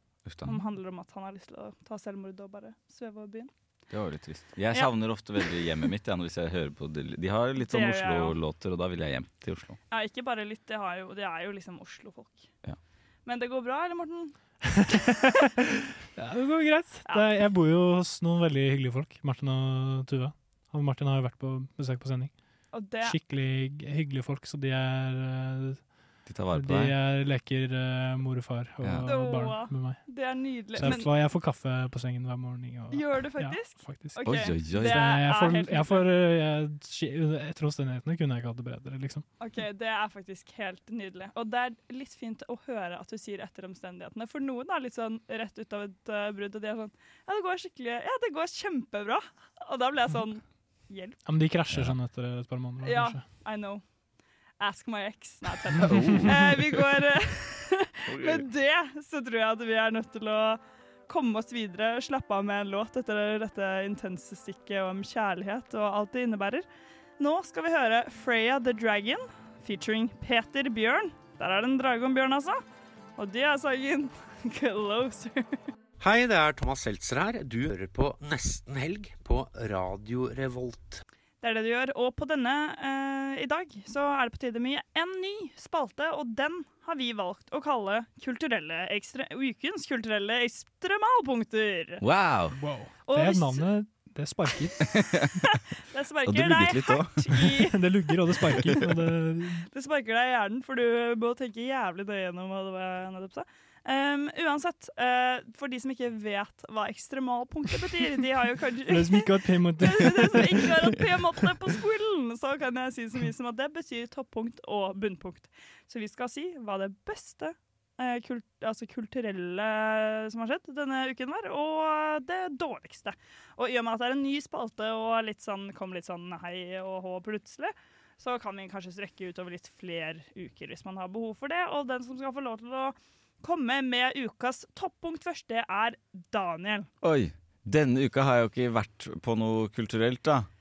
Uff da. Som handler om at han har lyst til å ta selvmord og bare sveve over byen. Det var litt trist. Jeg Ja. savner ofte veldig hjemmet mitt. Jeg, hvis jeg hører på De De har litt sånn Det gjør jeg også. Oslo-låter, og da vil jeg hjem til Oslo. Ja, ikke bare litt, det, har jo, det er jo liksom Oslo-folk. Ja. Men det går bra, eller, Morten? Ja, det går greit. Det, jeg bor jo hos noen veldig hyggelige folk, Martin og Tuva. Og Martin har jo vært på besøk på sending. Og det- Skikkelig g- hyggelige folk, så de er eh, De tar vare på de deg. er, leker eh, mor og far og Ja. Åh, barn med meg. Det er nydelig. Så jeg, Men- får, jeg får kaffe på sengen hver morgen. Og, Gjør du faktisk? Ja, faktisk. Ok, Oi, oi, oi. Så det jeg er får, helt jeg får, eh, jeg, ski- Etter omstendighetene kunne jeg ikke hatt det bedre, liksom. Ok, Det er faktisk helt nydelig. Og det er litt fint å høre at du sier etter omstendighetene. For noen er litt sånn rett ut av et eh, brudd, og de er sånn Ja, det går skikkelig Ja, det går kjempebra. Og da ble jeg sånn Hjelp. Ja, men de krasjer sånn etter et par måneder. Ja, kanskje. I know. Ask my ex. Nei, tull. Eh, vi går eh, Med det så tror jeg at vi er nødt til å komme oss videre, slappe av med en låt etter dette intense stikket om kjærlighet og alt det innebærer. Nå skal vi høre Freya the Dragon featuring Peter Bjørn. Der er det en drage om bjørn, altså. Og det er sangen Closer. Hei, det er Thomas Seltzer her. Du hører på Nesten Helg på Radio Revolt. Det er det du gjør. Og på denne eh, i dag så er det på tide med en ny spalte, og den har vi valgt å kalle kulturelle ekstre, ukens kulturelle ekstremalpunkter. Wow! Og Det hvis- navnet, det sparker. Det sparker deg hardt i det lugger, og det sparker. Og det, Det sparker deg i hjernen, for du må tenke jævlig nøye gjennom hva det var jeg nettopp sa. Um, uansett, eh, for de som ikke vet hva ekstremalpunkter betyr, de har jo kanskje for det som ikke har p mot det. Dere som ikke har hatt p-matte på skolen, så kan jeg si så mye som at det betyr toppunkt og bunnpunkt. Så vi skal si hva det beste eh, kul altså kulturelle som har skjedd denne uken var, og det dårligste. Og i og med at det er en ny spalte og litt sånn, kom litt sånn hei og hå plutselig, så kan vi kanskje strekke utover litt flere uker hvis man har behov for det. Og den som skal få lov til å komme med ukas toppunkt først, det er Daniel. Oi! Denne uka har jeg jo ikke vært på noe kulturelt, da.